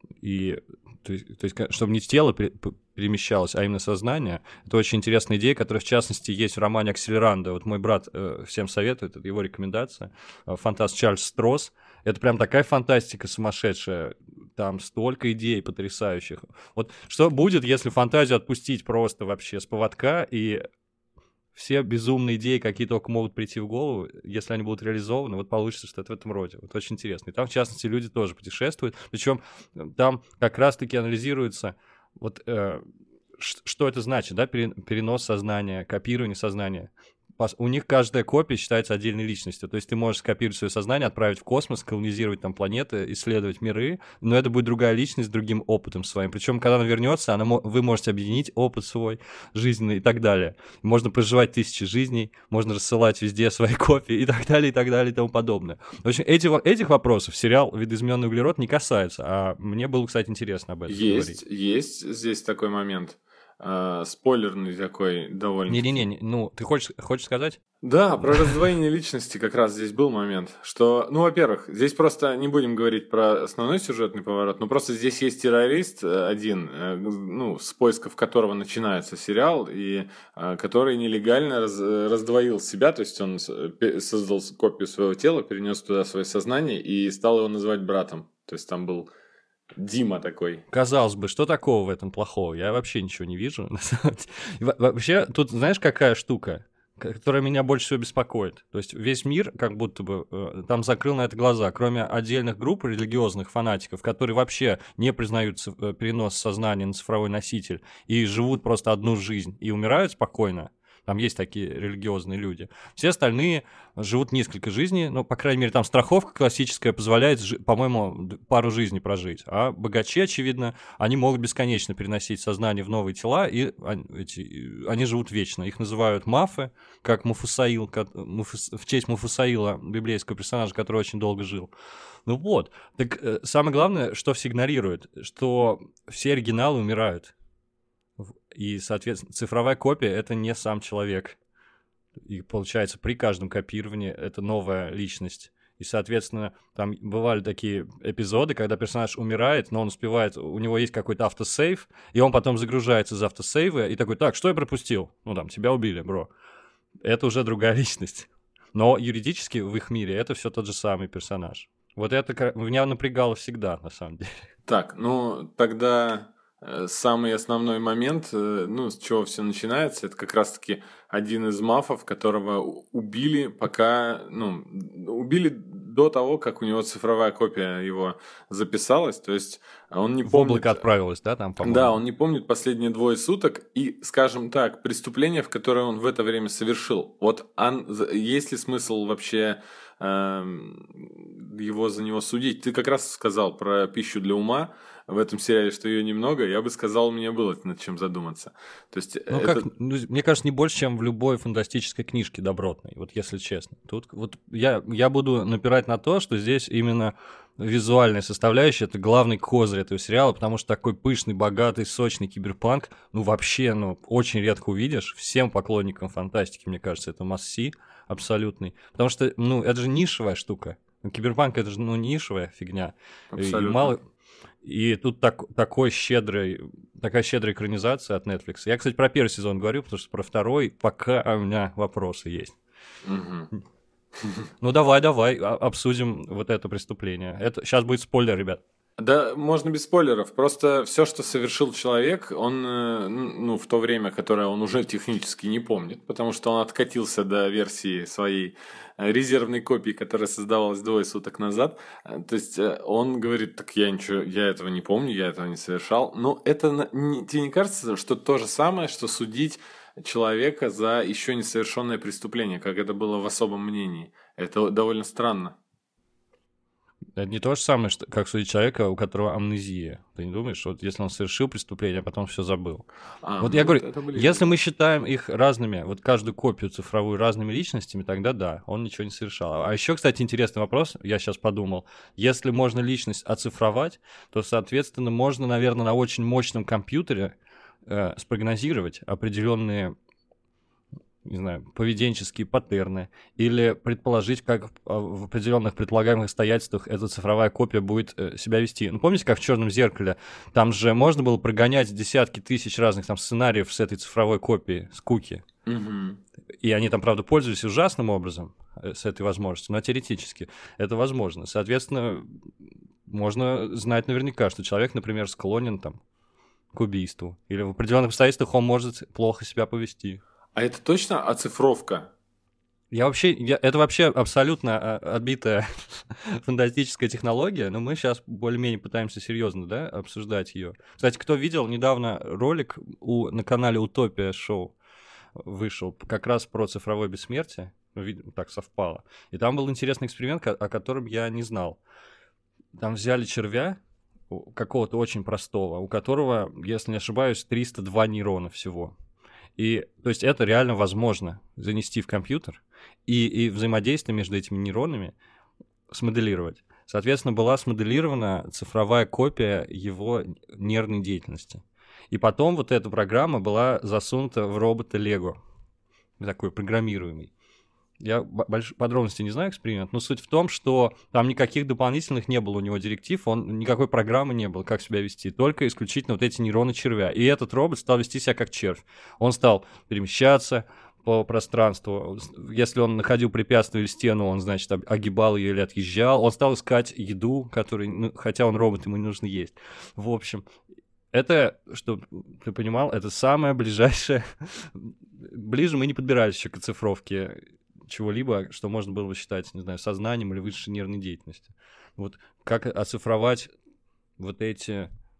и, то, есть, то есть, чтобы не тело перемещалось, а именно сознание, это очень интересная идея, которая, в частности, есть в романе «Акселеранда». Вот мой брат э, всем советует, это его рекомендация. Э, фантаст Чарльз Стросс. Это прям такая фантастика сумасшедшая там столько идей потрясающих. Вот что будет, если фантазию отпустить просто вообще с поводка, и все безумные идеи, какие только могут прийти в голову, если они будут реализованы, вот получится что-то в этом роде. Вот очень интересно. И там, в частности, люди тоже путешествуют. Причем э, там как раз-таки анализируется вот э, что это значит, да, перенос сознания, копирование сознания у них каждая копия считается отдельной личностью. То есть ты можешь скопировать свое сознание, отправить в космос, колонизировать там планеты, исследовать миры, но это будет другая личность с другим опытом своим. Причем, когда она вернется, она, вы можете объединить опыт свой жизненный и так далее. Можно проживать тысячи жизней, можно рассылать везде свои копии и так далее, и так далее, и тому подобное. В общем, эти, этих вопросов сериал «Видоизмененный углерод» не касается, а мне было, кстати, интересно об этом есть, говорить. Есть здесь такой момент э, спойлерный такой довольно. Не-не-не, ну, ты хочешь, хочешь сказать? Да, про раздвоение личности как раз здесь был момент, что, ну, во-первых, здесь просто не будем говорить про основной сюжетный поворот, но просто здесь есть террорист э, один, э, ну, с поисков которого начинается сериал, и который нелегально раз, раздвоил себя, то есть он создал копию своего тела, перенес туда свое сознание и стал его называть братом. То есть там был Дима такой. Казалось бы, что такого в этом плохого? Я вообще ничего не вижу. Вообще, тут знаешь, какая штука? которая меня больше всего беспокоит. То есть весь мир как будто бы э, там закрыл на это глаза, кроме отдельных групп религиозных фанатиков, которые вообще не признают э, перенос сознания на цифровой носитель и живут просто одну жизнь и умирают спокойно. Там есть такие религиозные люди. Все остальные живут несколько жизней, но, по крайней мере, там страховка классическая позволяет, по-моему, пару жизней прожить. А богачи, очевидно, они могут бесконечно переносить сознание в новые тела, и эти, они живут вечно. Их называют мафы, как Муфусаил, как, Муфус, в честь Муфусаила, библейского персонажа, который очень долго жил. Ну вот. Так э, самое главное, что все игнорируют, что все оригиналы умирают. И, соответственно, цифровая копия — это не сам человек. И получается, при каждом копировании это новая личность. И, соответственно, там бывали такие эпизоды, когда персонаж умирает, но он успевает, у него есть какой-то автосейв, и он потом загружается из автосейва и такой, так, что я пропустил? Ну, там, тебя убили, бро. Это уже другая личность. Но юридически в их мире это все тот же самый персонаж. Вот это меня напрягало всегда, на самом деле. Так, ну тогда самый основной момент, э, ну, с чего все начинается, это как раз-таки один из мафов, которого убили, пока, ну, убили до того, как у него цифровая копия его записалась, то есть он не помнит... В облако отправилась, да, там, по-моему? Да, он не помнит последние двое суток, и, скажем так, преступление, в которое он в это время совершил, вот он, есть ли смысл вообще э, его за него судить? Ты как раз сказал про пищу для ума, в этом сериале, что ее немного, я бы сказал, у меня было над чем задуматься. То есть, ну, это... как, ну, мне кажется, не больше, чем в любой фантастической книжке добротной, вот если честно. Тут вот я, я буду напирать на то, что здесь именно визуальная составляющая это главный козырь этого сериала, потому что такой пышный, богатый, сочный киберпанк, ну вообще, ну очень редко увидишь. Всем поклонникам фантастики, мне кажется, это масси абсолютный. Потому что, ну, это же нишевая штука. Киберпанк это же, ну, нишевая фигня. Абсолютно. И мало, и тут так, такой щедрый, такая щедрая экранизация от Netflix. Я, кстати, про первый сезон говорю, потому что про второй пока у меня вопросы есть. Ну давай, давай, а, обсудим вот это преступление. Это сейчас будет спойлер, ребят. Да, можно без спойлеров. Просто все, что совершил человек, он, э, ну, в то время, которое он уже технически не помнит, потому что он откатился до версии своей э, резервной копии, которая создавалась двое суток назад. Э, то есть он говорит, так я ничего, я этого не помню, я этого не совершал. Но это тебе не кажется, что то же самое, что судить человека за еще несовершенное преступление, как это было в особом мнении? Это довольно странно. Это не то же самое, что, как судить человека, у которого амнезия. Ты не думаешь, вот если он совершил преступление, а потом все забыл. А, вот ну, я говорю, были... если мы считаем их разными, вот каждую копию цифровую разными личностями, тогда да, он ничего не совершал. А еще, кстати, интересный вопрос, я сейчас подумал. Если можно личность оцифровать, то, соответственно, можно, наверное, на очень мощном компьютере э, спрогнозировать определенные не знаю, поведенческие паттерны, или предположить, как а, в определенных предполагаемых обстоятельствах эта цифровая копия будет э, себя вести. Ну, помните, как в черном зеркале? Там же можно было прогонять десятки тысяч разных там сценариев с этой цифровой копией, с куки. Угу. И они там, правда, пользовались ужасным образом э, с этой возможностью, но теоретически это возможно. Соответственно, можно знать наверняка, что человек, например, склонен там к убийству, или в определенных обстоятельствах он может плохо себя повести. А это точно оцифровка? Я вообще, я, это вообще абсолютно а, отбитая фантастическая технология, но мы сейчас более-менее пытаемся серьезно, да, обсуждать ее. Кстати, кто видел недавно ролик у, на канале Утопия шоу, вышел как раз про цифровое бессмертие, ну, так совпало. И там был интересный эксперимент, о котором я не знал. Там взяли червя, какого-то очень простого, у которого, если не ошибаюсь, 302 нейрона всего. И, то есть, это реально возможно занести в компьютер и, и взаимодействие между этими нейронами смоделировать. Соответственно, была смоделирована цифровая копия его нервной деятельности. И потом вот эта программа была засунута в робота Lego, такой программируемый. Я больш... подробности не знаю эксперимент, но суть в том, что там никаких дополнительных не было у него директив, он никакой программы не было, как себя вести, только исключительно вот эти нейроны червя. И этот робот стал вести себя как червь. Он стал перемещаться, по пространству. Если он находил препятствие или стену, он, значит, огибал ее или отъезжал. Он стал искать еду, который, ну, хотя он робот, ему не нужно есть. В общем, это, чтобы ты понимал, это самое ближайшее... Ближе мы не подбирались еще к оцифровке чего-либо, что можно было бы считать, не знаю, сознанием или высшей нервной деятельностью. Вот как оцифровать вот эти